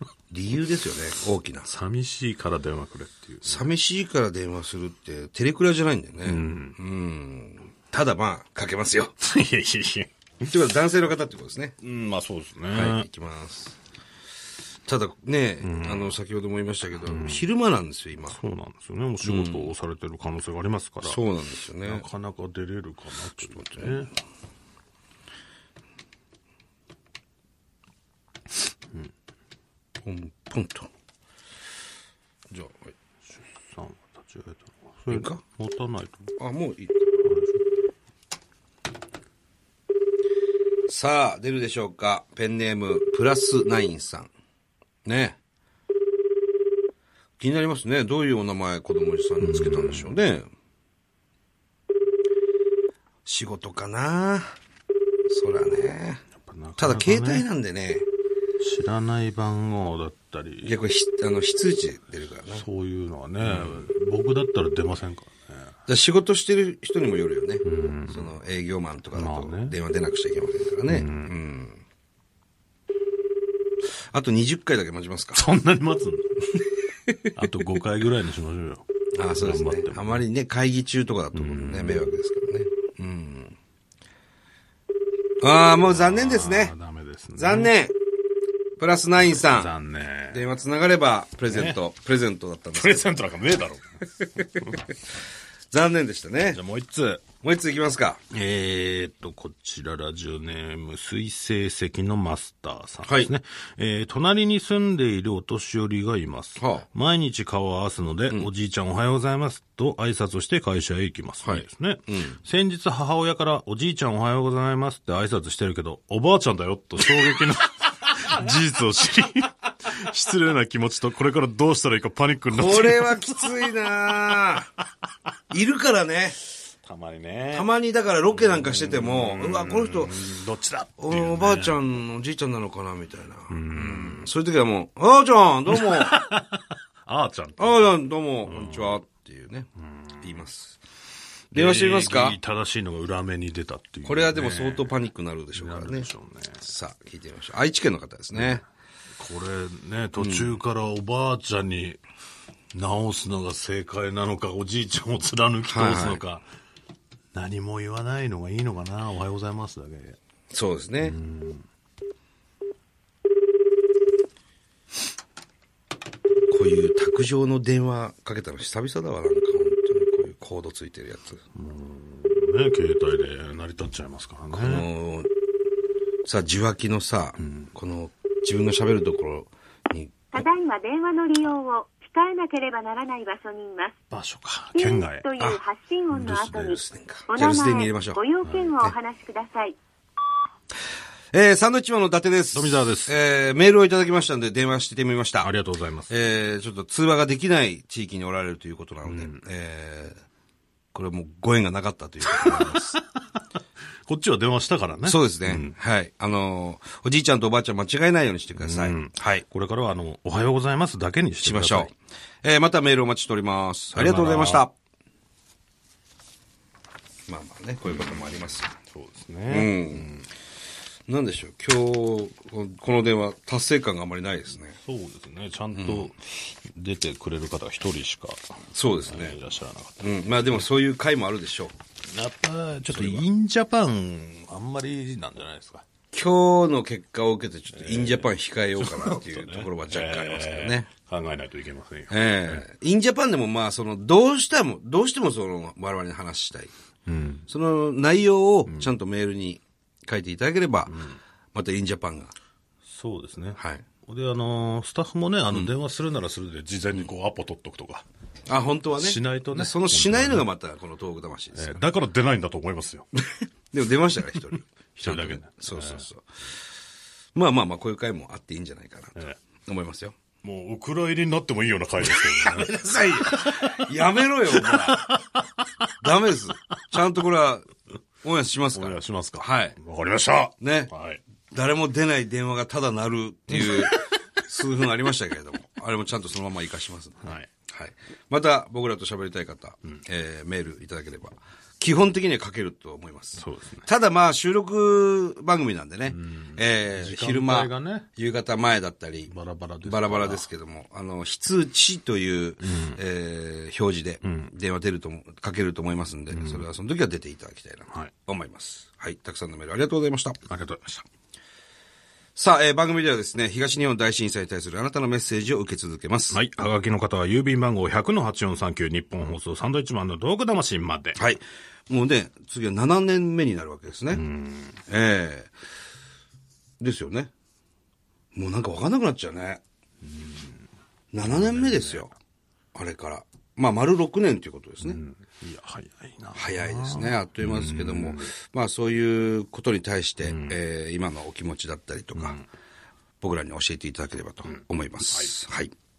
理由ですよね、大きな。寂しいから電話くれっていう。寂しいから電話するって、テレクラじゃないんだよね。うん。ただまあ、かけますよ。 いやいやいや。ということは男性の方ってことですね。うん、まあそうですね。はい、いきます。ただね、あの、先ほども言いましたけど、昼間なんですよ、今。そうなんですよね。お仕事をされてる可能性がありますから。そうなんですよなね。かなか出れるかなちょっと待ってね。ポン、ポンと。じゃあ、はいさんは立ち会えたのか。それいいか持たないと。あ、もういい。さあ、出るでしょうか。ペンネーム、プラスナインさん。ね。気になりますね。どういうお名前、子供さんにつけたんでしょうね。仕事かなそらね。なかたなだ、かね携帯なんでね。知らない番号だったり。いや、これ、ひあの、非通知で出るからな。だかそういうのはね、僕だったら出ませんからね。ら仕事してる人にもよるよね。その、営業マンとかだとまあね、電話出なくちゃいけませんからね。うん。あと20回だけ待ちますか。そんなに待つの あと5回ぐらいにしましょうよ。ああ、そうですね頑張って。もあまりね、会議中とかだとね、迷惑ですからね。うん。ああ、もう残念ですねあー。ダメですね。残。念。プラスナインさん。残念。電話つながれば、プレゼント、プレゼントだったんですプけレど。ゼントなんかねえだろ。残念でしたねじゃ。あもう一つ。もう一ついきます か。えー、っと、こちらラジオネーム、水星石のマスターさんですね。えー、隣に住んでいるお年寄りがいます。はあ毎日顔を合わすので、おじいちゃんおはようございますと挨拶をして会社へ行きます。はいいですね。先日母親から、おじいちゃんおはようございますって挨拶してるけど、おばあちゃんだよと衝撃の 事実を知り、失礼な気持ちと、これからどうしたらいいかパニックになってこれはきついなぁいるからね。たまにね。たまにだからロケなんかしてても、うわ、この人、どっちだっていうねおおばあちゃんのおじいちゃんなのかなみたいな。うんそういう時はもう、あーちゃん、どうも。ああーちゃんと。ーちゃん、どうも、こんにちは。っていうね。言います。電話してみます礼か儀正しいのが裏目に出たっていう、これはでも相当パニックになるでしょうからねで。しょうね。さあ、聞いてみましょう。愛知県の方ですね。これね、途中からおばあちゃんに直すのが正解なのか、おじいちゃんを貫き通すのか、何も言わないのがいいのかな、おはようございますだけで。そうですね。こういう卓上の電話かけたの久々だわ、なんか本当にこういうコードついてるやつ。ね、携帯で成り立っちゃいますからあね。のーさ、受話器のさ、この自分の喋るところに、ただいま電話の利用を控えなければならない場所にいます。場所か、ピ県ン外。という発信音の留後に守電か、おじゃあ名留守電に入れましょ前、うご用件をお話しください。えー、サンドイッチマンの伊達です。富澤ですえー、メールをいただきましたので電話してみました。ありがとうございます。えー、ちょっと通話ができない地域におられるということなので、えーこれはもうご縁がなかったということになり ます。こっちは電話したからね。そうですね。はい。あのー、おじいちゃんとおばあちゃん間違えないようにしてください。うんはい。これからは、あの、おはようございますだけにしてしくだましさいょう。。えー、またメールお待ちしております。あよりならがとうございました。まあまあね、こういうこともありますよ。そうですうね。ん。なんでしょう、今日、この電話、達成感があまりないですね。そうですね。ちゃんと出てくれる方は一人しかそうですねいね。らっしゃらなかった。うん。まあでもそういう回もあるでしょう。やっぱ、ちょっとインジャパン、あんまりなんじゃないですか。今日の結果を受けて、ちょっとインジャパン控えようかなっていうところは若干ありますけどね。えー考えないといけませんよ。ええインジャパンでもまあ、その、どうしても、どうしてもその、我々に話したい。その内容をちゃんとメールに書いていただければ、またインジャパンが。そうですね。はい。で、あのースタッフもね、あの、電話するならするで、事前にこう、アポ取っとくとか。あ、本当はね。しないとねそのしないのがまた、この東北魂ですえよ。ーだから出ないんだと思います よ。でも出ましたから、一人。 一人だけねそうそうそう。まあまあまあ、こういう回もあっていいんじゃないかなえと思いますよ。もう、お蔵入りになってもいいような回ですけ どね。なさいよ やめろよ、お前。ダメです。ちゃんとこれは、オンエアしますおから願い。しますか。はいわかりました。ねはい。誰も出ない電話がただ鳴るっていう数分ありましたけれども、あれもちゃんとそのまま活かしますので、はいはい。また僕らと喋りたい方、えーメールいただければ、基本的には書けると思います。そうですねただまあ収録番組なんでね、えー間昼間帯がね、夕方前だったり、バラバラですかバらラバラですけども、あの、非通知という、えー表示で電話出るとも、かけると思いますんで、それはその時は出ていただきたいなはとい思います。はい。たくさんのメールありがとうございました。ありがとうございました。さあ、えー番組ではですね、東日本大震災に対するあなたのメッセージを受け続けます。。はいい。はがきの方は、郵便番号100-8439日本放送サンドイッチマンの道具魂まで。はい。もうね、次は7年目になるわけですね。ええですよね。もうなんかわかんなくなっちゃうね。7年目ですよ。あれから。まあ、丸6年ということですね。いや、早いな。早いですね。あっという間ですけども、まあそういうことに対して、えー今のお気持ちだったりとか、僕らに教えていただければと思います。はい。